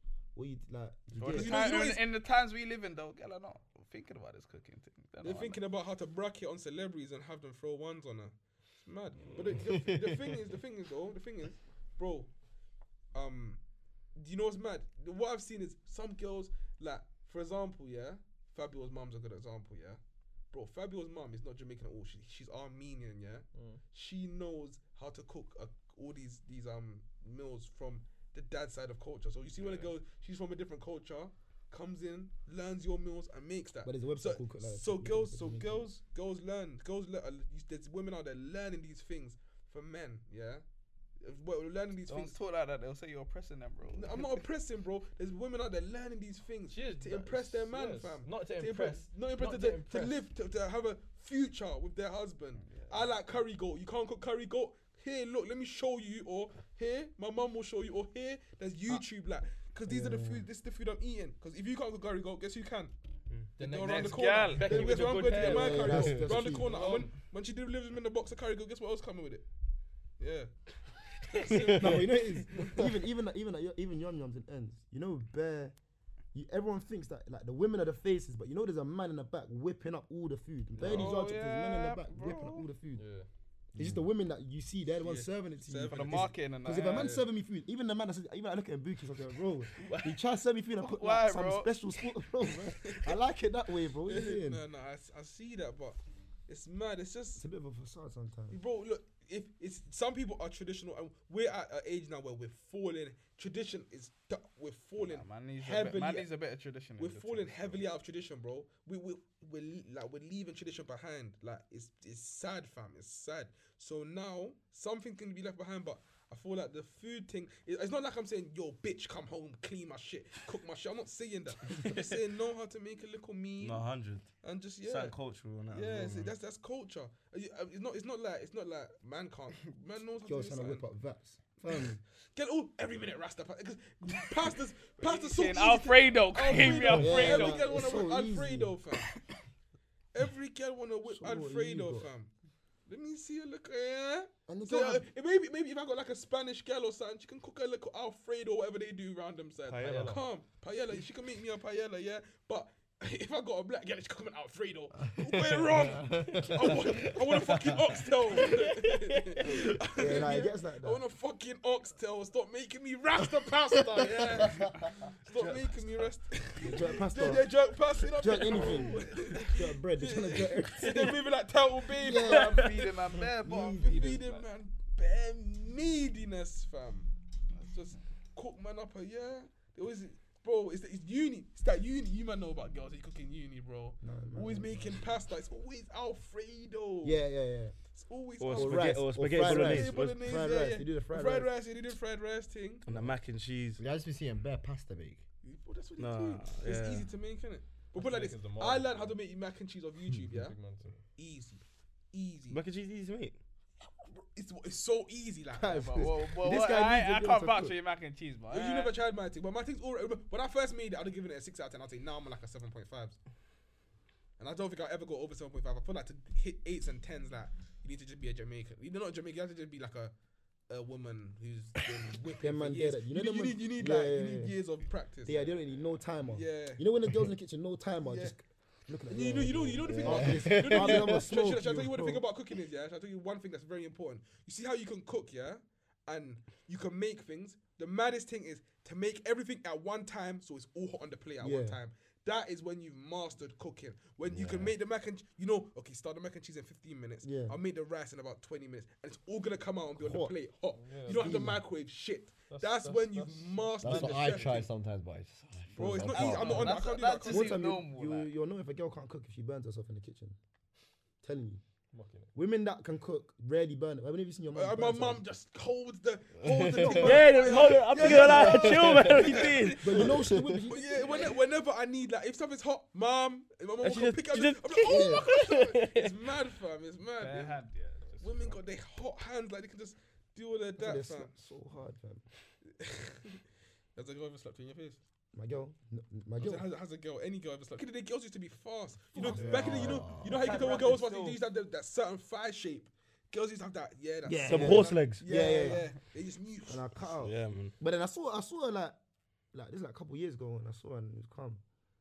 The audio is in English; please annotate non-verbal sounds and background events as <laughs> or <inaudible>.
What you like? you Bro, get- the You know- you time- know in- it's- In the times we live in, though, girl, I'm not thinking about this cooking thing. Don't know They're why, thinking about how to bracket on celebrities and have them throw ones on her. It's mad. But the, the, the thing is, the thing is though, the thing is, bro. Um, do you know what's mad? The- What I've seen is some girls, like for example, yeah, Fabio's mum's a good example, yeah. Bro, Fabio's mum is not Jamaican at all. She, she's Armenian, yeah. She knows how to cook uh, all these these um meals from the dad side of culture. So you see when a girl, she's from a different culture, comes in, learns your meals and makes that. But there's a website So- called Cook Live. So You can girls, put so them in. girls, girls learn. Girls learn. There's women out there learning these things for men. Yeah, Uh, well, learning these Don't things. talk like that. They'll say you're oppressing them, bro. I'm not oppressing, bro. There's women out there learning these things She is to that- impress their man, yes. fam. Not to To impress. not impress, to, Not to to impress. Mm, live, to, to have a future with their husband. I like curry goat. You can't cook curry goat. Here, look, let me show you. Or here, my mum will show you. Or here, there's Ah. YouTube, like, because these are the food. This is the food I'm eating. Because if you can't cook curry goat, guess who can? Mm. The Go next, around the next corner. girl. Then Becky guess with where a I'm good going to get hair. my Yeah, curry that's- goat? that's Round the key. corner. And when, when she delivers him in the box of curry goat, guess what else coming with it? Yeah. That's it. no, you know it is. <laughs> Even even like- even like, yo- even yum yums and ends. You know, bear. You, everyone thinks that like the women are the faces, but you know there's a man in the back whipping up all the food. Bare these Oh, articles, men in yeah, the back whipping up bro. all the food. Yeah. It's just the women that you see, they're the ones serving it to you. for the marketing and that. Because if a man's yeah. serving me food, even the man that says, even I look at Buki, I'm like, bro, he tries to serve me food and put Why, like, some bro? special sport, bro, man. I like it that <laughs> way, bro. What you saying? no, no, I, s- I see that, but it's mad. It's It's just, a bit of a facade sometimes. bro. Look, if it's some people are traditional, and we're at an age now where we're falling. Tradition is du- we're falling Nah, man needs a bit, heavily. man needs a bit of tradition. in we're the falling team. heavily out of tradition, bro. We we we are like we're leaving tradition behind. Like it's it's sad, fam. It's sad. So now something can be left behind, but. I feel like the food thing. it- It's not like I'm saying, "Yo, bitch, come home, clean my shit, cook my shit." I'm not saying that. I'm saying know how to make a little meal No, hundred. and just yeah, Something cultural and that. as yeah, well, see, man. that's that's culture. Uh, you- uh, It's not it's not like it's not like man can't man knows how Girls to, trying to whip up vats. Fam. Get all every minute rasta because <laughs> pastas pastas so Saying easy. Alfredo, give me Alfredo, Alfredo. every girl wanna It's so whip easy. Alfredo fam. <laughs> Every girl wanna whip So Alfredo easy, bro. fam. Let me see a look. Yeah. And they So don't uh, have- maybe maybe if I got like a Spanish girl or something, she can cook a little Alfredo, whatever they do round them sides. Paella. Come paella, she can make me a paella, yeah. But <laughs> if I got a black girl, she can come an <laughs> Alfredo. We're wrong. I want, I want a fucking oxtail. <laughs> yeah, nah, it gets like I that. want a fucking oxtail. Stop making me rasta pasta. <laughs> Yeah. Stop making me rasta. Jerk Yeah, pasta. yeah, jerk pasta. you know what I'm Jerk saying? <laughs> anything. Jerk bread. They're trying to jerk everything. They're moving like turtle baby. Yeah. I'm feeding my bare bottom. Feeding, man bare meatiness, fam. That's just cook man up a yeah. There was bro, it's, it's uni. It's that uni. You man know about girls. that You cooking uni, bro. always making pasta. It's always Alfredo. Yeah, yeah, yeah. It's always Or Alfredo. spaghetti, rice, or or spaghetti fried bolognese, rice. or- Bolognese, Fried yeah, rice, yeah. you do the fried rice. rice. You do the fried rice thing. and the mac and cheese. Yeah, I just been seeing bare pasta bake. Bro, that's what they Nah, do. yeah. It's easy to make, innit? But put it like this, Making is the I mark, learned how to make mac and cheese <laughs> off YouTube. Yeah, Big man too. easy, easy. Mac and cheese is easy, mate. It's it's so easy, like. Guys, But what, what, This what, guy needs I, to I be can't able to vouch cook. for your mac and cheese, man. If you never tried my thing, but my thing's already. When I first made it, I'd have given it a six out of ten. I'd say now I'm on like a seven point five. And I don't think I'll ever go over seven point five. I feel like to hit eights and tens, like you need to just be a Jamaican. You're not Jamaican. You have to just be like a a woman who's been <laughs> Yeah, whipping for man, years. get it. You You need, know them you need, ones- you need Yeah, like yeah, you need yeah. years of practice. Yeah, they don't need no timer. Yeah. You know when the girls in the kitchen, no timer, Yeah. just looking at You, know, you know, you know the thing about Yeah. you know the thing- I'll be on my should- should- should I smoke, tell you what the bro. thing about cooking is? Yeah, should I tell you one thing that's very important? You see how you can cook, yeah, and you can make things. The maddest thing is to make everything at one time, so it's all hot on the plate at one Yeah. time. That is when you've mastered cooking. When you can make the mac and ch- you know, okay, start the mac and cheese in 15 minutes. Yeah. I'll make the rice in about 20 minutes, and it's all gonna come out and be on Hot. the plate hot. you don't have to microwave shit. That's, when you've mastered. That's what the I chef try thing. sometimes, but it's, Bro, it's not Oh, easy. I'm not on that. I that's- can't do that. I that's can't just do One seems time you, normal, you, like. you'll know if a girl can't cook if she burns herself in the kitchen. Telling you. Mocking it. Women that can cook rarely burn it. When have you seen your mum? Uh, burn my herself? mum just holds the holds <laughs> the I'm thinking of that. Chill, man. What are you doing? But you <laughs> know she would But yeah, whenever, whenever I need like if something's hot, mum, and my mum she will just- pick it up. she Just, just- I'm like, oh my god, <laughs> it's mad, fam. It's mad. Bare yeah. hand, yeah, just- Women got their hot hands like they can just do all of that, fam. so hard, fam. Has a girl ever slapped you in your face? My girl, n- n- my I'm saying, girl. Has, has a girl, any girl ever slapped? you? Kid, the girls used to be fast. You know, back in the, you know, you know how you could tell a girl's fast. They used to have that, that certain thigh shape. Girls used to have that, yeah, that. Yeah, certain- yeah. legs. Yeah, yeah, Yeah, yeah. yeah. They just knew. And I cut out. Yeah, man. But then I saw, I saw her like, like this is like a couple years ago, and I saw her and it was calm.